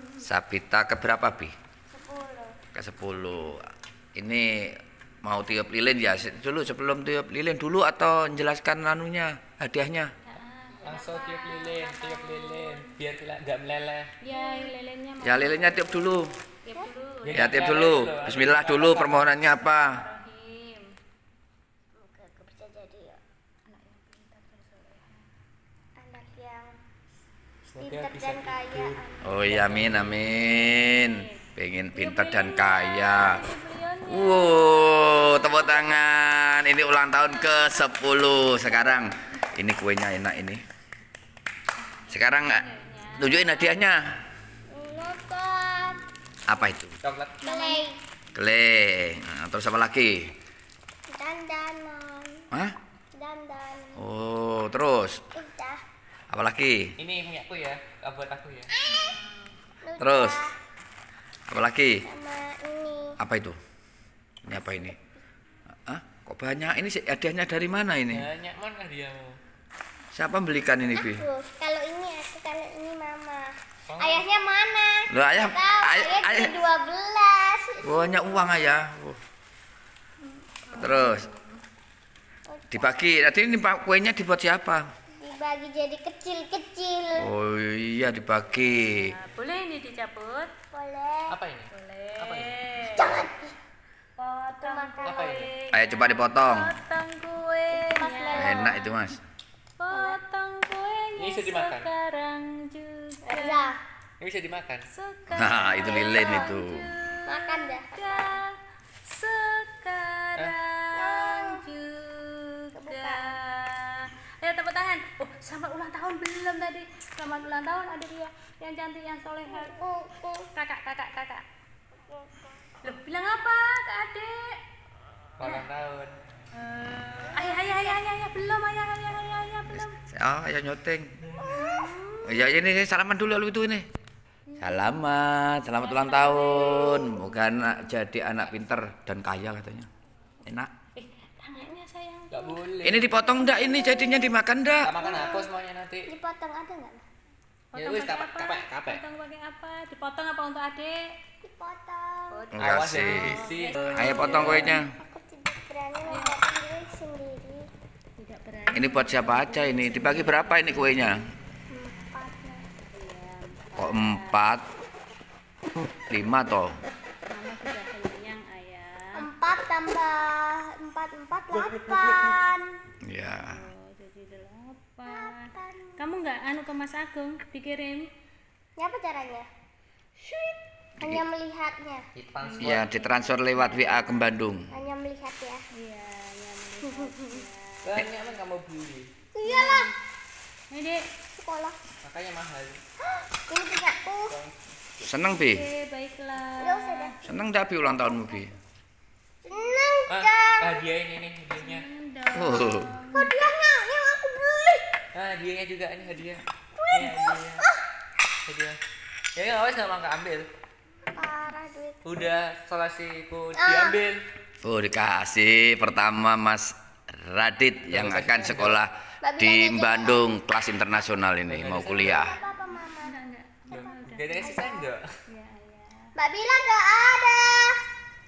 Sabita ke berapa, Bi? 10 Ke 10. Ini mau tiup lilin ya dulu sebelum tiup lilin dulu atau menjelaskan anunya hadiahnya Langsung tiup lilin, tiup lilin, biar tidak meleleh. Ya, lelennya mau ya lilinnya tiup dulu tiup dulu. ya tiup dulu Bismillah dulu permohonannya apa Rahim. Semoga aku bisa jadi anak yang Semoga pintar dan kaya oh iya amin amin. Pengen pintar dan kaya. Wow tepuk tangan. Ini ulang tahun ke 10 sekarang. Ini kuenya enak ini. Sekarang eh, tunjukin hadiahnya. Apa itu? Coklat. Nah, terus apa lagi? dandanan Hah? dandan Oh, terus apa lagi? Ini punya aku ya, buat aku ya. Terus apa lagi? sama ini Apa itu? Ini apa ini? Hah? Kok banyak? Ini sih hadiahnya dari mana ini? Banyak mana diamu? Siapa belikan ini, Bi? kalau ini aku kalau ini mama Oh. ayahnya mana Loh, ayah, tahu ayah, ayah ayah. dua belas Banyak uang ayah. Oh. Terus dibagi. Tadi ini pak kuenya dibuat siapa? Dibagi jadi kecil-kecil Oh iya dibagi. Nah, boleh ini dicabut? boleh Apa ini? Boleh. Apa ini? jangan Potong. Apa kue. ini? Ayo coba dipotong. Potong kue. Enak itu mas. Potong kuenya Ini bisa dimakan? sekarang juga. ya Ini bisa dimakan. Sekarang Nah itu lilin itu. makan dah selamat ulang tahun belum tadi. Selamat ulang tahun ada dia yang cantik yang soleha. Uh, uh, Kakak, kakak, kakak. Loh, bilang apa ke adik? Ulang tahun. Ayah, ayah, ayah, ayah, ayah, belum, ayah, ayah, ayah, ayah, belum. Oh, ayo nyoteng. Ya ini salaman dulu lalu itu ini. Selamat, selamat ulang tahun. Moga anak jadi anak pinter dan kaya katanya. Enak. Eh, boleh. Ini dipotong ndak ini jadinya dimakan ndak? Tak makan apa semuanya nanti? dipotong ada nggak Ya Potong wis, pakai kapek, apa? kapek, kapek. Potong pakai apa? Dipotong apa untuk adik? dipotong Enggak Awas ya, sih. isi. Ayo potong kuenya. aku tidak berani memotong sendiri Tidak berani. Ini buat siapa aja ini? Dibagi berapa ini kuenya? empatnya Kok empat? Lima toh? Mama sudah kenyang, ayah. empat tambah empat empat delapan Ya. Oh, jadi delapan. Kamu nggak anu ke Mas Agung dikirim? ini apa caranya hanya melihatnya. Ya ditransfer lewat WA ke Bandung. hanya melihat ya Iya, ya melihat. Banyak kan kamu beli. iyalah Ini dek. sekolah Makanya mahal. ini punya aku Seneng Bi? Oke, baiklah. Seneng ndak Bi ulang tahunmu Bi? Seneng Ah, hadiah ini nih hadiahnya. Oh. hadiahnya yang aku beli Ah, hadiahnya juga ini hadiah. Ini hadiah. Hadiah. Ya nggak awas nggak mau ambil. parah duit Udah selasiku Ah. diambil. Oh dikasih pertama Mas Radit yang akan sekolah di Bandung kelas internasional ini mau kuliah. apa mama Enggak, enggak. Gak ada sisa enggak? Ya, mbak bilang nggak ada